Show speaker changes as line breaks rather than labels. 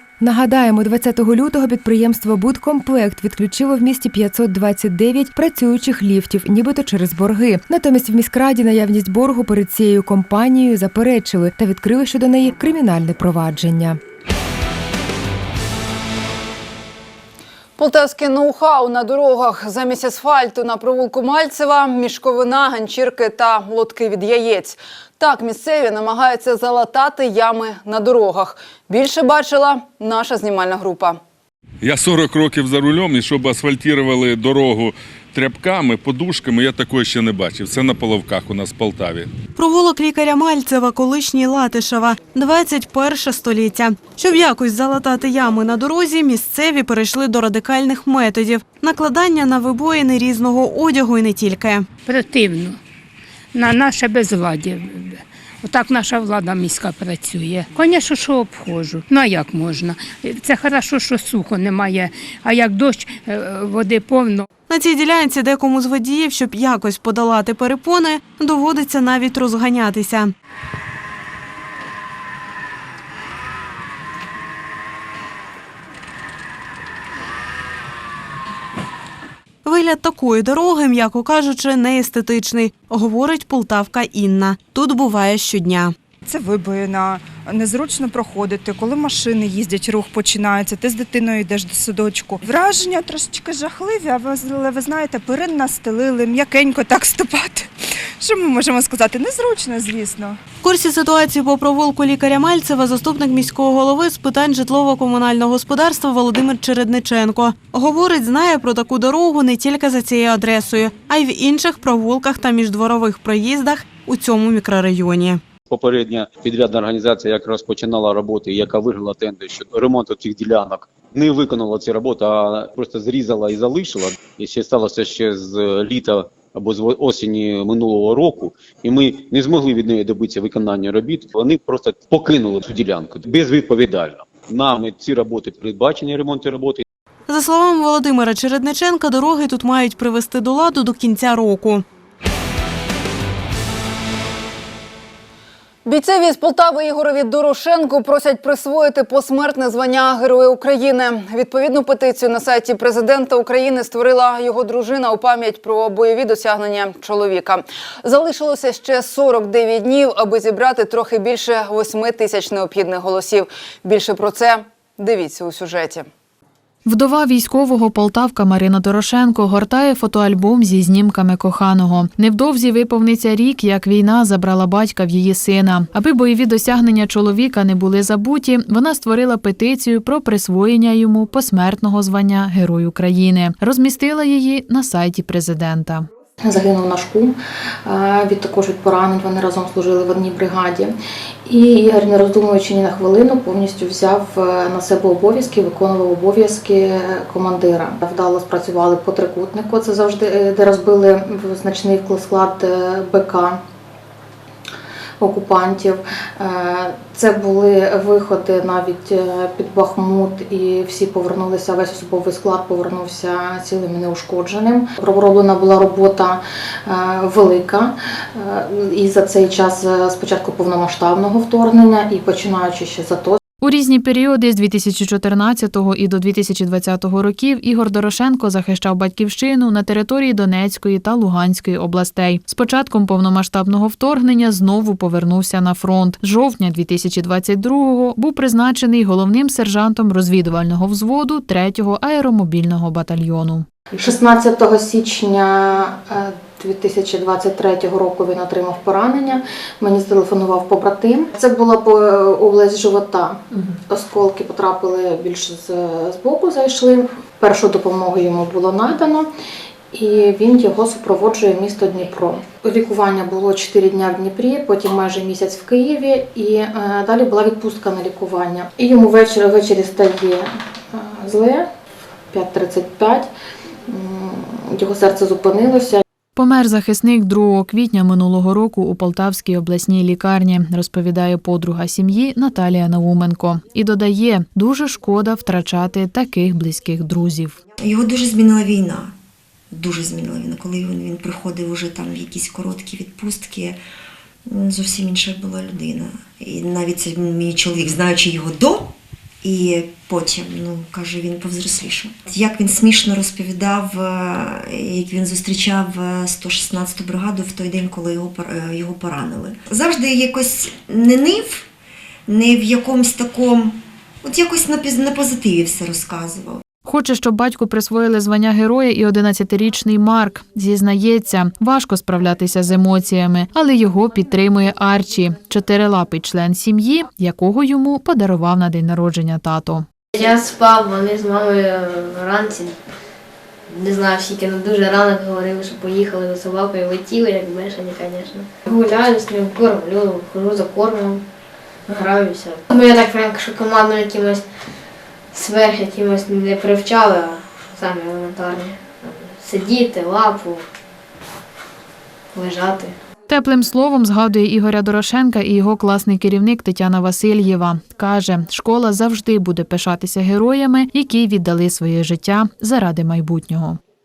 Нагадаємо, 20 лютого підприємство Будкомплект відключило в місті 529 працюючих ліфтів, нібито через борги. Натомість в міськраді наявність боргу перед цією компанією заперечили та відкрили щодо неї кримінальне провадження.
Полтавське ноу-хау на дорогах замість асфальту на провулку Мальцева, мішковина, ганчірки та лотки від яєць. Так місцеві намагаються залатати ями на дорогах. Більше бачила наша знімальна група.
Я 40 років за рулем, і щоб асфальтували дорогу тряпками, подушками, я такого ще не бачив. Це на Половках у нас в Полтаві.
Провулок лікаря Мальцева, колишній Латишева, 21 століття. Щоб якось залатати ями на дорозі, місцеві перейшли до радикальних методів – накладання на вибоїни різного одягу і не тільки.
Противно. На наше безвладдя. Отак наша влада міська працює. Звісно, що обходжу. Ну а як можна? Це хорошо, що сухо немає, а як дощ, е, води повно.
На цій ділянці декому з водіїв, щоб якось подолати перепони, доводиться навіть розганятися. Вигляд такої дороги, м'яко кажучи, не естетичний, говорить полтавка Інна. Тут буває щодня.
Це вибоїна, незручно проходити. Коли машини їздять, рух починається, ти з дитиною йдеш до садочку. Враження трошечки жахливі, але ви знаєте, перин настелили, м'якенько так ступати. Що ми можемо сказати? Незручно, звісно.
В курсі ситуації по провулку лікаря Мальцева заступник міського голови з питань житлово-комунального господарства Володимир Чередниченко. Говорить, знає про таку дорогу не тільки за цією адресою, а й в інших провулках та міждворових проїздах у цьому мікрорайоні.
Попередня підрядна організація якраз починала роботи, яка виграла тендер щодо ремонту цих ділянок. Не виконала ці роботи, а просто зрізала і залишила. І ще сталося ще з літа або з осені минулого року, і ми не змогли від неї добитися виконання робіт. Вони просто покинули цю ділянку безвідповідально. Нами ці роботи передбачені ремонтні роботи.
За словами Володимира Чередниченка, дороги тут мають привести до ладу до кінця року.
Бійцеві з Полтави Ігорові Дорошенку просять присвоїти посмертне звання Героя України. Відповідну петицію на сайті президента України створила його дружина у пам'ять про бойові досягнення чоловіка. Залишилося ще 49 днів, аби зібрати трохи більше 8 тисяч необхідних голосів. Більше про це дивіться у сюжеті.
Вдова військового Полтавка Марина Дорошенко гортає фотоальбом зі знімками коханого. Невдовзі виповниться рік, як війна забрала батька в її сина. Аби бойові досягнення чоловіка не були забуті, вона створила петицію про присвоєння йому посмертного звання Герой України. Розмістила її на сайті президента.
Загинув наш кум е, від також від поранень. Вони разом служили в одній бригаді. І Ігор, не роздумуючи ні на хвилину, повністю взяв е, на себе обов'язки, виконував обов'язки командира. Вдало спрацювали по трикутнику. Це завжди е, де розбили значний склад БК окупантів. Е, Це були виходи навіть е, під Бахмут, і всі повернулися. Весь особовий склад повернувся цілим і неушкодженим. Пророблена була робота е, велика, і за цей час спочатку повномасштабного вторгнення, і починаючи ще за то.
У різні періоди з 2014 і до 2020 років Ігор Дорошенко захищав батьківщину на території Донецької та Луганської областей. З початком повномасштабного вторгнення знову повернувся на фронт. З жовтня 2022-го був призначений головним сержантом розвідувального взводу 3-го аеромобільного батальйону.
16 січня е, 2023 року він отримав поранення. Мені зателефонував побратим. Це була по- область живота. Осколки потрапили більше з, з боку, зайшли. Першу допомогу йому було надано. І він його супроводжує місто Дніпро. Лікування було 4 дня в Дніпрі, потім майже місяць в Києві, і е, далі була відпустка на лікування. І йому ввечері, ввечері стає е, зле, 5.35, М, його серце зупинилося.
Помер захисник 2 квітня минулого року у Полтавській обласній лікарні, розповідає подруга сім'ї Наталія Науменко. І додає, дуже шкода втрачати таких близьких друзів.
Його дуже змінила війна. Дуже змінила війна. Коли він, він приходив уже там в якісь короткі відпустки, зовсім інша була людина. І навіть це мій чоловік, знаючи його до, і потім, ну каже, він повзрослішав. Як він смішно розповідав, е, як він зустрічав е, 116-ту бригаду в той день, коли його, е, його поранили. Завжди якось не нив, не в якомусь такому, от якось на позитиві все розказував.
Хоче, щоб батьку присвоїли звання героя і 11-річний Марк. Зізнається, важко справлятися з емоціями, але його підтримує Арчі, чотирилапий член сім'ї, якого йому подарував на день народження тато.
Я спав, вони з мамою вранці. Не знаю, скільки, але дуже рано говорили, що поїхали за собакою, летіли, як бешені, звісно. Гуляю з ним, кормлю, хожу за кормом, граюся. Бо я так прям що команду якимось сверх якимось не привчали, а самі елементарні. Сидіти, лапу, лежати.
Теплим словом згадує Ігоря Дорошенка і його класний керівник Тетяна Васильєва. Каже, школа завжди буде пишатися героями, які віддали своє життя заради майбутнього.